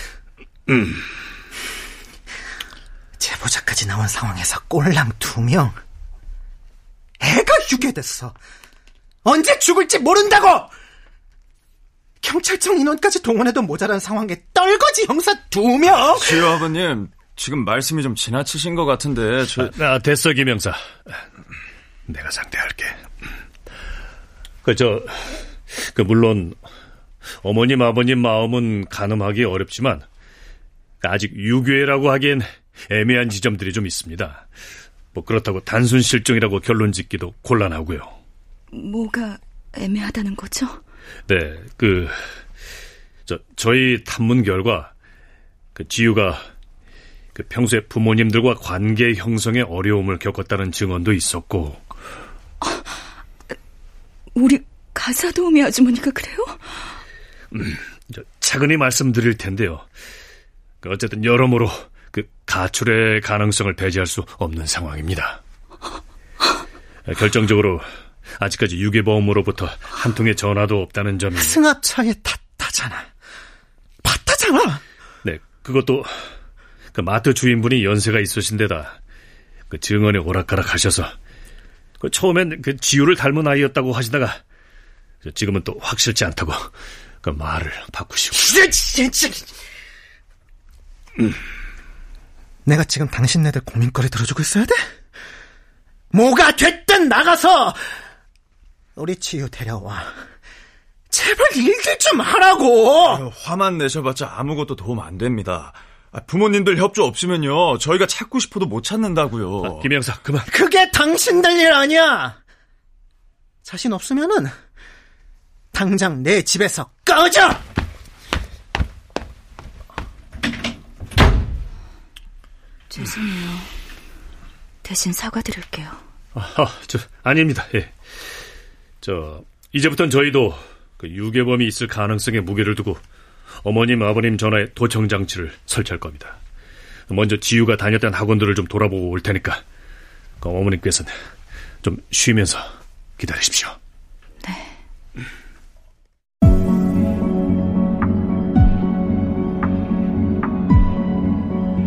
음. 제보자까지 나온 상황에서 꼴랑 두 명. 애가 유괴됐어. 언제 죽을지 모른다고! 경찰청 인원까지 동원해도 모자란 상황에 떨거지 형사 두 명! 지효 아버님, 지금 말씀이 좀 지나치신 것 같은데, 저... 아, 아 됐어, 김영사. 내가 상대할게. 그, 저, 그, 물론, 어머님, 아버님 마음은 가늠하기 어렵지만, 아직 유괴라고 하기엔 애매한 지점들이 좀 있습니다. 뭐, 그렇다고 단순 실종이라고 결론 짓기도 곤란하고요. 뭐가 애매하다는 거죠? 네, 그, 저, 저희 탐문 결과, 그 지유가 그 평소에 부모님들과 관계 형성에 어려움을 겪었다는 증언도 있었고. 아, 우리 가사 도우미 아주머니가 그래요? 음, 저, 차근히 말씀드릴 텐데요. 그 어쨌든 여러모로 그 가출의 가능성을 배제할 수 없는 상황입니다. 결정적으로 아직까지 유괴보험으로부터 한 통의 전화도 없다는 점이 승합차에 탔다잖아. 봤다잖아. 네, 그것도 그 마트 주인분이 연세가 있으신 데다 그 증언에 오락가락 하셔서 그 처음엔 그 지유를 닮은 아이였다고 하시다가 지금은 또 확실치 않다고 그 말을 바꾸시고. 음. 내가 지금 당신네들 고민거리 들어주고 있어야 돼? 뭐가 됐든 나가서 우리 치유 데려와. 제발 일들 좀 하라고! 화만 내셔봤자 아무것도 도움 안 됩니다. 아, 부모님들 협조 없으면요, 저희가 찾고 싶어도 못 찾는다고요. 아, 김영사, 그만. 그게 당신들 일 아니야! 자신 없으면은, 당장 내 집에서 꺼져! 죄송해요. 대신 사과드릴게요. 아, 저, 아닙니다. 예. 저, 이제부턴 저희도 그 유괴범이 있을 가능성에 무게를 두고 어머님, 아버님 전화에 도청 장치를 설치할 겁니다. 먼저 지유가 다녔던 학원들을 좀 돌아보고 올 테니까 그 어머님께서는 좀 쉬면서 기다리십시오.